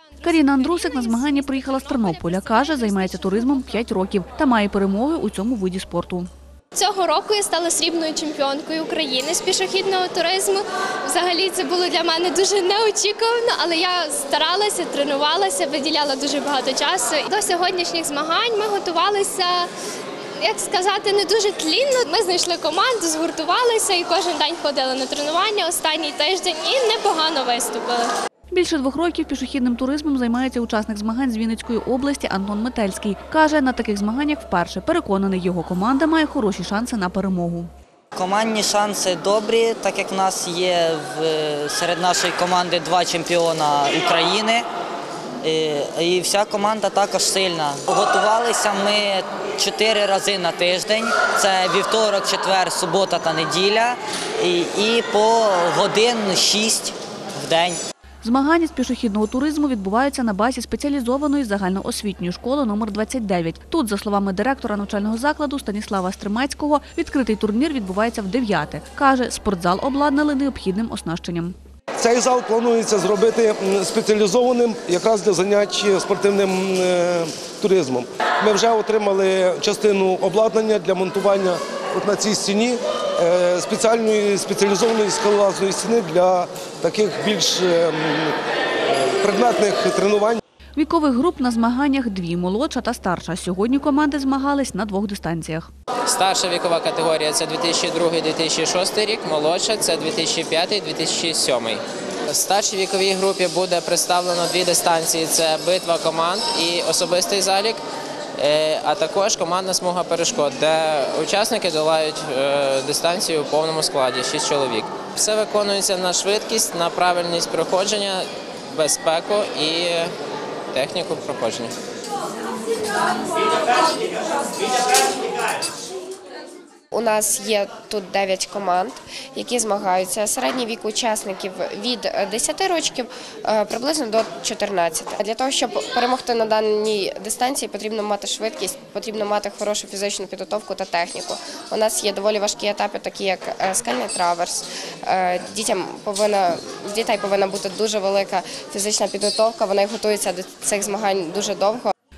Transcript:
Каріна Андрусик на змагання приїхала з Тернополя. Каже, займається туризмом 5 років та має перемоги у цьому виді спорту. Цього року я стала срібною чемпіонкою України з пішохідного туризму. Взагалі це було для мене дуже неочікувано, але я старалася, тренувалася, виділяла дуже багато часу. До сьогоднішніх змагань ми готувалися. Як сказати, не дуже тлінно. Ми знайшли команду, згуртувалися і кожен день ходили на тренування останній тиждень і непогано виступили. Більше двох років пішохідним туризмом займається учасник змагань з Вінницької області Антон Метельський. Каже, на таких змаганнях вперше переконаний, його команда має хороші шанси на перемогу. Командні шанси добрі, так як в нас є серед нашої команди два чемпіона України. І, і вся команда також сильна. Готувалися ми чотири рази на тиждень. Це вівторок, четвер, субота та неділя. І, і по годин шість в день. Змагання з пішохідного туризму відбуваються на базі спеціалізованої загальноосвітньої школи номер 29. Тут, за словами директора навчального закладу Станіслава Стримецького, відкритий турнір відбувається в дев'яте. Каже, спортзал обладнали необхідним оснащенням. Цей зал планується зробити спеціалізованим якраз для занять спортивним е, туризмом. Ми вже отримали частину обладнання для монтування на цій стіні спеціальної спеціалізованої скалолазної стіни для таких більш е, предметних тренувань. Вікових груп на змаганнях дві молодша та старша. Сьогодні команди змагались на двох дистанціях. Старша вікова категорія це 2002-2006 рік, молодша це 2005-2007. В старшій віковій групі буде представлено дві дистанції: це битва команд і особистий залік, е, а також командна смуга перешкод, де учасники долають е, дистанцію у повному складі 6 чоловік. Все виконується на швидкість, на правильність проходження, безпеку і техніку проходження. У нас є тут 9 команд, які змагаються. Середній вік учасників від 10 років е, приблизно до 14. Для того, щоб перемогти на даній дистанції, потрібно мати швидкість, потрібно мати хорошу фізичну підготовку та техніку. У нас є доволі важкі етапи, такі як е, скальний траверс. Е, Дітям повинна в дітей повинна бути дуже велика фізична підготовка. Вони готуються до цих змагань дуже довго.